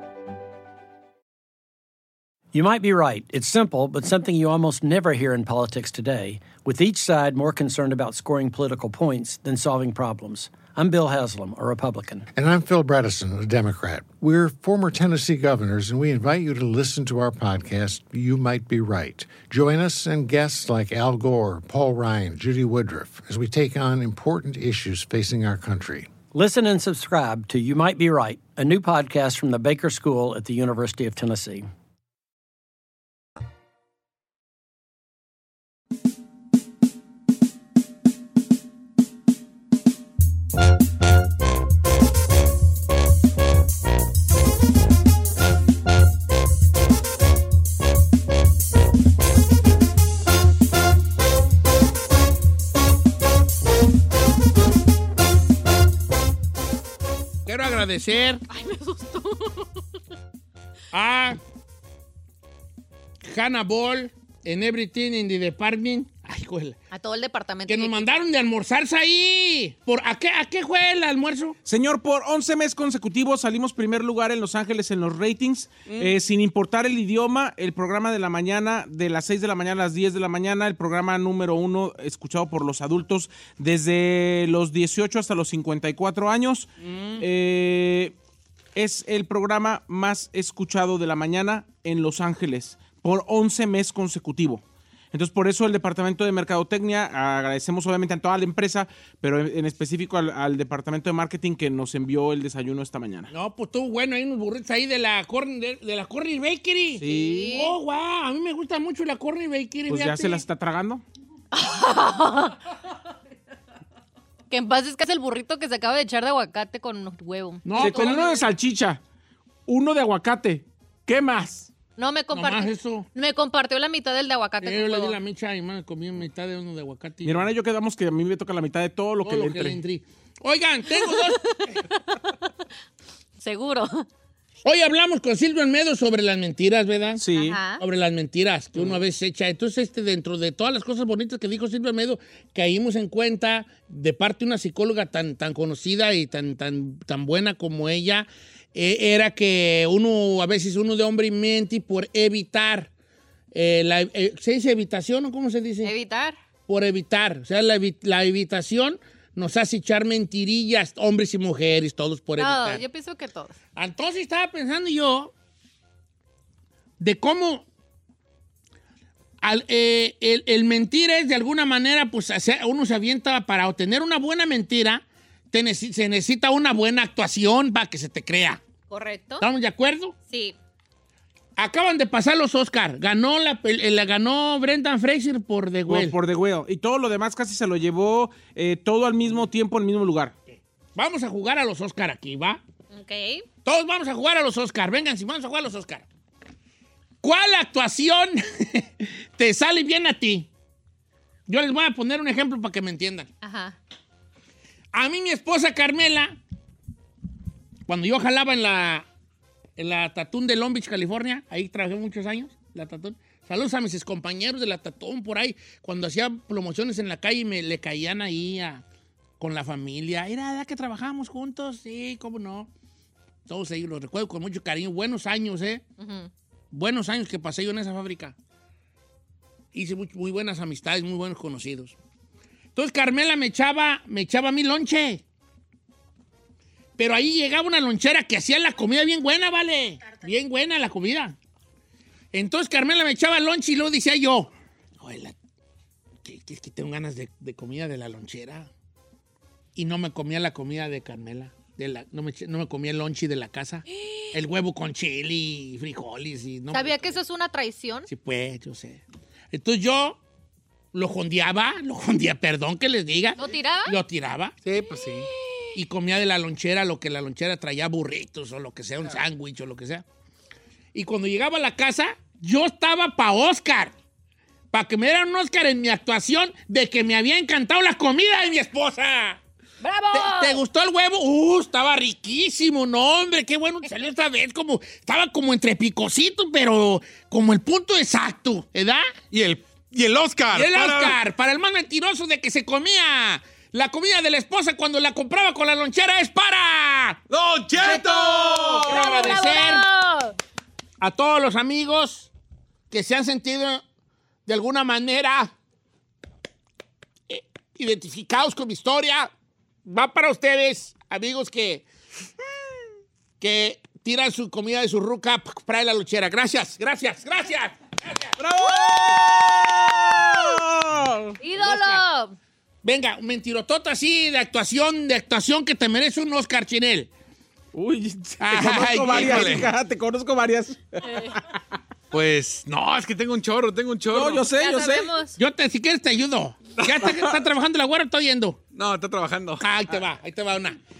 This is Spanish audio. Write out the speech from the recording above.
You might be right. It's simple, but something you almost never hear in politics today, with each side more concerned about scoring political points than solving problems. I'm Bill Haslam, a Republican. And I'm Phil Bredesen, a Democrat. We're former Tennessee governors, and we invite you to listen to our podcast, You Might Be Right. Join us and guests like Al Gore, Paul Ryan, Judy Woodruff, as we take on important issues facing our country. Listen and subscribe to You Might Be Right, a new podcast from the Baker School at the University of Tennessee. Quiero agradecer. Ay, me asustó. A Hannah Ball en Everything in the Department. Ay, juela. A todo el departamento. Que nos mandaron de almorzarse ahí. ¿Por, ¿a, qué, ¿A qué fue el almuerzo? Señor, por 11 meses consecutivos salimos primer lugar en Los Ángeles en los ratings, Mm. eh, sin importar el idioma, el programa de la mañana, de las 6 de la mañana a las 10 de la mañana, el programa número uno escuchado por los adultos desde los 18 hasta los 54 años. Eh, es el programa más escuchado de la mañana en Los Ángeles por 11 meses consecutivo. Entonces, por eso el Departamento de Mercadotecnia, agradecemos obviamente a toda la empresa, pero en, en específico al, al Departamento de Marketing que nos envió el desayuno esta mañana. No, pues estuvo bueno, hay unos burritos ahí de la, corn- de, de la Corner Bakery. Sí. Oh, wow, a mí me gusta mucho la Corner Bakery. Pues ya fíjate. se las está tragando. Que en paz descanse el burrito que se acaba de echar de aguacate con huevo. No, con uno de salchicha, uno de aguacate. ¿Qué más? No, Nomás me compartió. eso. Me compartió la mitad del de aguacate. Eh, Yo con le di huevo. la mecha y me comí mitad de uno de aguacate. Mi hermana y yo quedamos que a mí me toca la mitad de todo lo Todo que le lo que le entre. Oigan, tengo dos. Seguro. Hoy hablamos con Silvio Almedo sobre las mentiras, ¿verdad? Sí. Ajá. Mm. Sobre las mentiras que uno a veces echa. Entonces, este, dentro de todas las cosas bonitas que dijo Silvio Almedo, caímos en cuenta de parte de una psicóloga tan, tan conocida y tan, tan, tan buena como ella, eh, era que uno, a veces uno de hombre miente por evitar. eh, la- eh, ¿Se dice evitación o cómo se dice? Evitar. por evitar. O sea, la, evi- la evitación nos hace echar mentirillas, hombres y mujeres, todos por No, evitar. yo pienso que todos. Entonces estaba pensando yo de cómo al- eh, el, el mentir es de alguna manera, pues hacer- uno se avienta para obtener una buena mentira, te nece- se necesita una buena actuación para que se te crea. ¿Correcto? ¿Estamos de acuerdo? Sí. Acaban de pasar los Oscar. Ganó la, pel- eh, la ganó Brendan Fraser por The Por, Whale. Pues por The Whale. Y todo lo demás casi se lo llevó eh, todo al mismo tiempo, al mismo lugar. Vamos a jugar a los Oscar aquí, ¿va? Ok. Todos vamos a jugar a los Oscar. Vengan, si vamos a jugar a los Oscar. ¿Cuál actuación te sale bien a ti? Yo les voy a poner un ejemplo para que me entiendan. Ajá. A mí mi esposa Carmela, cuando yo jalaba en la, en la Tatún de Long Beach, California, ahí trabajé muchos años, la Tatún. Saludos a mis compañeros de la Tatún por ahí, cuando hacía promociones en la calle me le caían ahí a- con la familia. Era la que trabajamos juntos, sí, cómo no. Todos ellos los recuerdo con mucho cariño. Buenos años, ¿eh? Ujú. buenos años que pasé yo en esa fábrica. Hice muy, muy buenas amistades, muy buenos conocidos. Entonces Carmela me echaba, me echaba mi lonche. Pero ahí llegaba una lonchera que hacía la comida bien buena, ¿vale? Bien buena la comida. Entonces Carmela me echaba lonche y luego decía yo, "Oye, la- que, que- que tengo ganas de, de comida de la lonchera. Y no me comía la comida de Carmela. De la, no, me, eché- no me comía el lonche de la casa. El huevo con chili y frijoles y no me- ¿Sabía que eso es una traición? Sí, pues, yo sé. Entonces yo lo jondeaba, lo jondeaba, perdón que les diga. ¿Lo tiraba? Lo tiraba. Sí, pues sí. Y comía de la lonchera lo que la lonchera traía, burritos o lo que sea, un sándwich o lo que sea. Y cuando llegaba a la casa, yo estaba para Oscar. Para que me dieran un Oscar en mi actuación de que me había encantado la comida de mi esposa. ¡Bravo! ¿Te, te gustó el huevo? ¡Uh! Estaba riquísimo, no, hombre, qué bueno que salió esta vez. Como, estaba como entre picositos, pero como el punto exacto, ¿verdad? Y el, y el Oscar. Y el para- Oscar, para el más mentiroso de que se comía la comida de la esposa cuando la compraba con la lonchera, es para. ¡Don Cheto! Quiero agradecer a todos los amigos que se han sentido de alguna manera eh, identificados con mi historia. Va para ustedes, amigos que, que tiran su comida de su ruca para la lonchera. Gracias, gracias, gracias. ¡Bravo! ¡Ídolo! Venga, un mentirotota así de actuación, de actuación que te merece un Oscar, Chinel. Uy, te Ay, conozco varias, híjole. hija, te conozco varias. Pues no, es que tengo un chorro, tengo un chorro. No, yo sé, Ya yo sé. sabemos. Yo te, si quieres te ayudo. Ya está, está trabajando la guarda, estoy yendo. No, está trabajando. Ahí te va, ahí te va una.